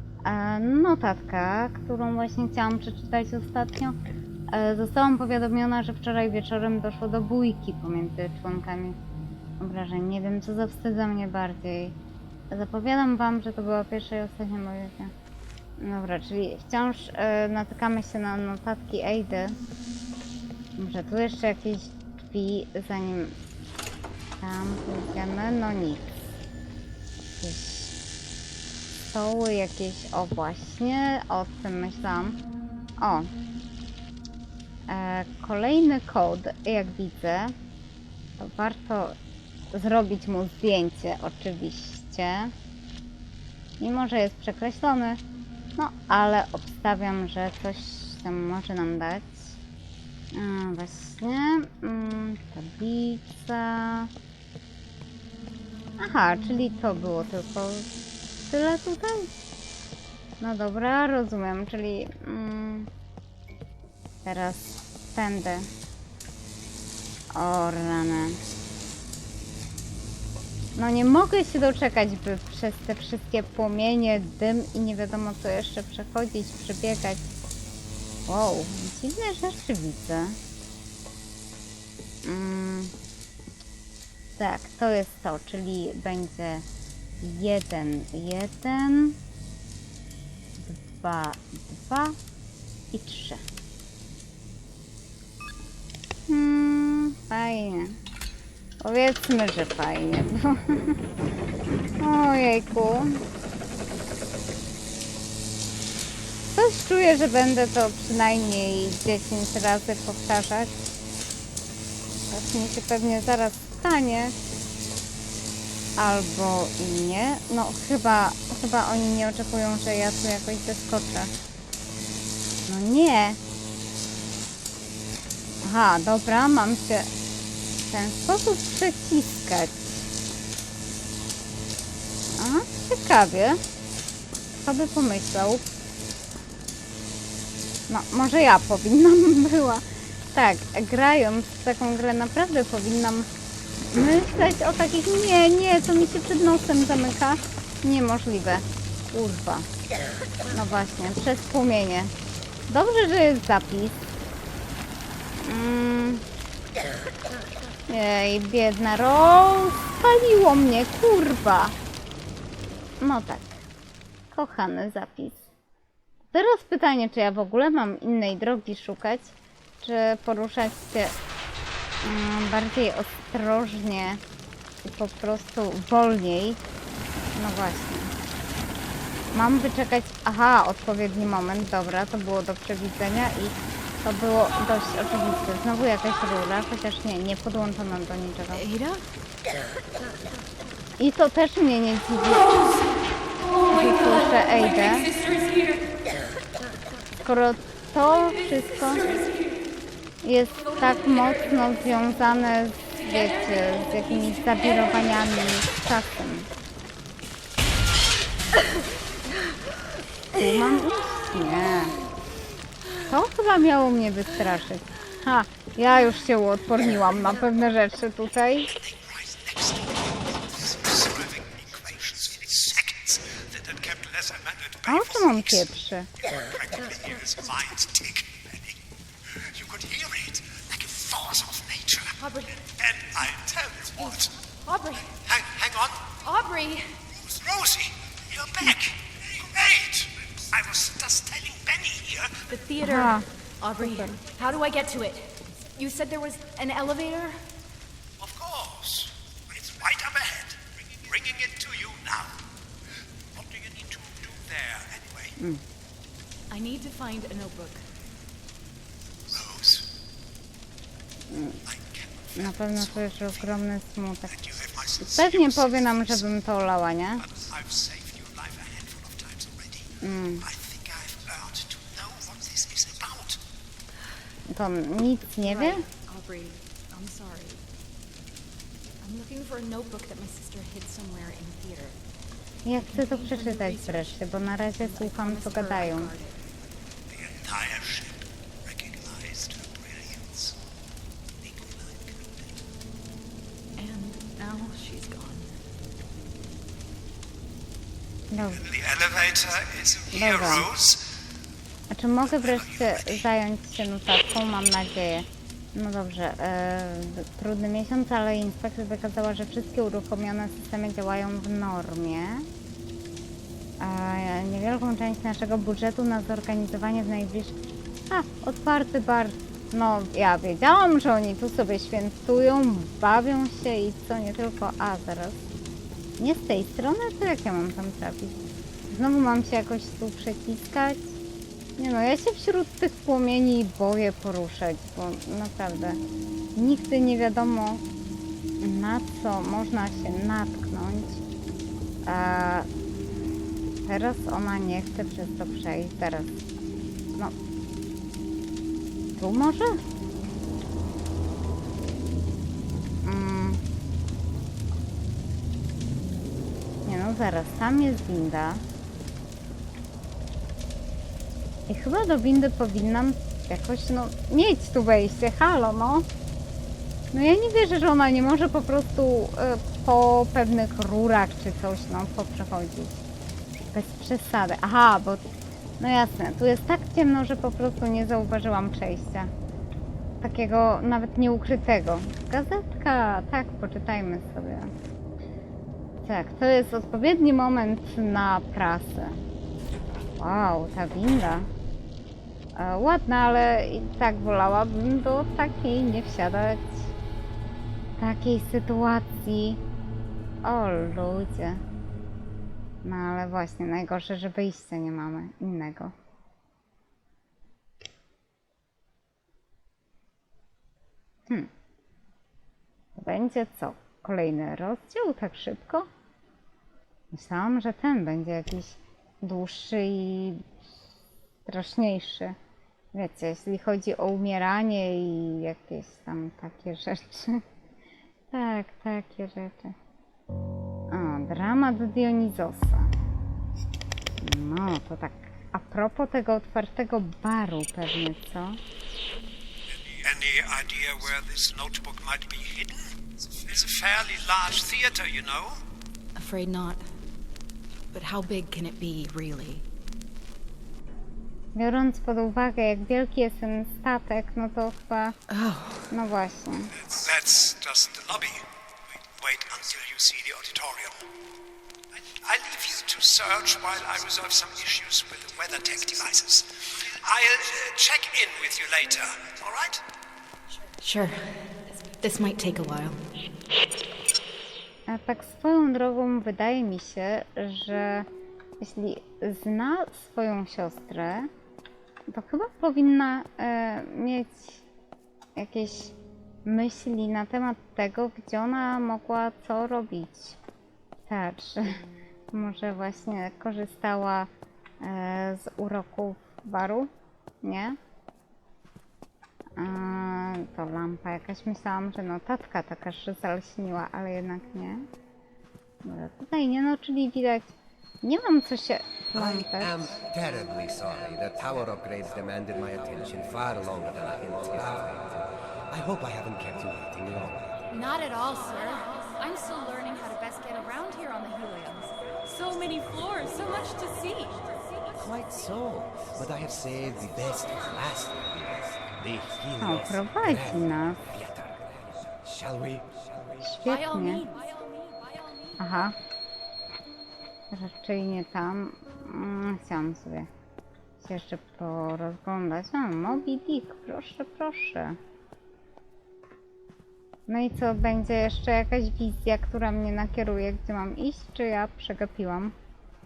E, notatka, którą właśnie chciałam przeczytać ostatnio. E, zostałam powiadomiona, że wczoraj wieczorem doszło do bójki pomiędzy członkami obrażeń. Nie wiem, co zawstydza mnie bardziej. Zapowiadam wam, że to była pierwsza i ostatnia bójka. Dobra, czyli wciąż e, natykamy się na notatki Eidy. Może tu jeszcze jakieś drzwi, zanim tam pójdziemy. No nic. Jakieś stoły, jakieś... O, właśnie, o tym myślałam. O. E, kolejny kod, jak widzę, to warto zrobić mu zdjęcie, oczywiście. Mimo, że jest przekreślony, no ale obstawiam, że coś tam może nam dać. A, właśnie. Mm, tablica. Aha, czyli to było tylko tyle tutaj? No dobra, rozumiem, czyli mm, teraz tędy. O rany. No nie mogę się doczekać, by przez te wszystkie płomienie, dym i nie wiadomo co jeszcze przechodzić, przebiegać. Wow, dziwne rzeczy widzę. Mm, tak, to jest to, czyli będzie jeden, jeden, dwa, dwa i trzy. Hmm, fajnie. Powiedzmy, że fajnie. Bo... Ojejku. Coś czuję, że będę to przynajmniej 10 razy powtarzać. Właśnie się pewnie zaraz stanie. Albo i nie. No chyba, chyba oni nie oczekują, że ja tu jakoś zeskoczę. No nie. Aha, dobra, mam się w ten sposób przeciskać. A, ciekawie. Kto by pomyślał? No, może ja powinnam była. Tak, grając w taką grę naprawdę powinnam myśleć o takich... Nie, nie, to mi się przed nosem zamyka. Niemożliwe. Kurwa. No właśnie, przez płomienie. Dobrze, że jest zapis. Mm. Ej, biedna Rose. Spaliło mnie, kurwa. No tak. Kochany zapis. Teraz pytanie, czy ja w ogóle mam innej drogi szukać, czy poruszać się mm, bardziej ostrożnie i po prostu wolniej. No właśnie. Mam wyczekać, aha, odpowiedni moment, dobra, to było do przewidzenia i to było dość oczywiste. Znowu jakaś rura, chociaż nie, nie podłączona do niczego. Ada? I to też mnie nie dziwi, że słyszę Ejdę. Skoro to wszystko jest tak mocno związane z, wiecie, z jakimiś zawirowaniami z czasem. Tu mam iść? Nie. To chyba miało mnie wystraszyć. Ha, ja już się uodporniłam na pewne rzeczy tutaj. A o co mam pieprzy? practically what, Aubrey! hang, hang on, Aubrey! Rosie, you're back. Great. I was just telling Benny here. The theater. Ah, Aubrey, how do I get to it? You said there was an elevator? Of course, it's right up ahead. Bringing it to you now. What do you need to do there anyway? I need to find a notebook. Rose. I cannot Na pewno czujesz ogromny smutek. Pewnie powie nam, żebym to olała, nie? Learned to. To nic nie wie? Ja chcę to przeczytać wreszcie, bo na razie słucham, co gadają. Dobra. A czy mogę wreszcie zająć się notatką? Mam nadzieję. No dobrze, e, trudny miesiąc, ale inspekcja wykazała, że wszystkie uruchomione systemy działają w normie. E, niewielką część naszego budżetu na zorganizowanie w najbliższych... A, otwarty bar. No, ja wiedziałam, że oni tu sobie świętują, bawią się i co, nie tylko... A, zaraz. Nie z tej strony, to jak ja mam tam trafić? Znowu mam się jakoś tu przeciskać? Nie no, ja się wśród tych płomieni boję poruszać, bo naprawdę nigdy nie wiadomo na co można się natknąć. A teraz ona nie chce przez to przejść. Teraz, no, tu może? Zaraz, tam jest winda. I chyba do windy powinnam jakoś, no, mieć tu wejście. Halo, no. No ja nie wierzę, że ona nie może po prostu e, po pewnych rurach czy coś, no, poprzechodzić. Bez przesady. Aha, bo... No jasne, tu jest tak ciemno, że po prostu nie zauważyłam przejścia. Takiego nawet nieukrytego. Gazetka, tak, poczytajmy sobie. Tak, to jest odpowiedni moment na prasę. Wow, ta winda. E, ładna, ale i tak wolałabym do takiej nie wsiadać. Takiej sytuacji. O ludzie. No ale właśnie, najgorsze, że wyjścia nie mamy innego. Hmm. Będzie co? Kolejny rozdział tak szybko? Myślałam, że ten będzie jakiś dłuższy i straszniejszy. Wiecie, jeśli chodzi o umieranie i jakieś tam takie rzeczy. Tak, takie rzeczy. O, dramat Dionizosa. No, to tak a propos tego otwartego baru pewnie, co? Any idea where this notebook might be hidden? It's a fairly large theater, you know. Afraid not. But how big can it be, really? Biorąc pod uwagę, jak wielki jest ten statek, no to chyba... Oh, No właśnie. That's just the lobby. Wait until you see the auditorium. I- I'll leave you to search while I resolve some issues with the weather tech devices. I'll uh, check in with you later, all right? sure. This might take a while. A tak swoją drogą wydaje mi się, że jeśli zna swoją siostrę, to chyba powinna e, mieć jakieś myśli na temat tego, gdzie ona mogła co robić. Że może właśnie korzystała e, z uroków baru, nie? A, to lampa jakaś. Myślałam, że notatka taka się zalśniła, ale jednak nie. Dobra, tutaj nie no, czyli widać. Nie mam co się I am terribly sorry. The tower upgrades demanded my attention far longer than I anticipated. I hope I haven't kept you waiting long. Not at all, sir. I'm still learning how to best get around here on the Heliums. So many floors, so much to see. Quite so, but I have saved the best for last. O, prowadzi nas. Świetnie. Aha. Raczej nie tam. Mm, Chciałam sobie się jeszcze porozglądać. O, Moby Dick, proszę, proszę. No i co, będzie jeszcze jakaś wizja, która mnie nakieruje, gdzie mam iść, czy ja przegapiłam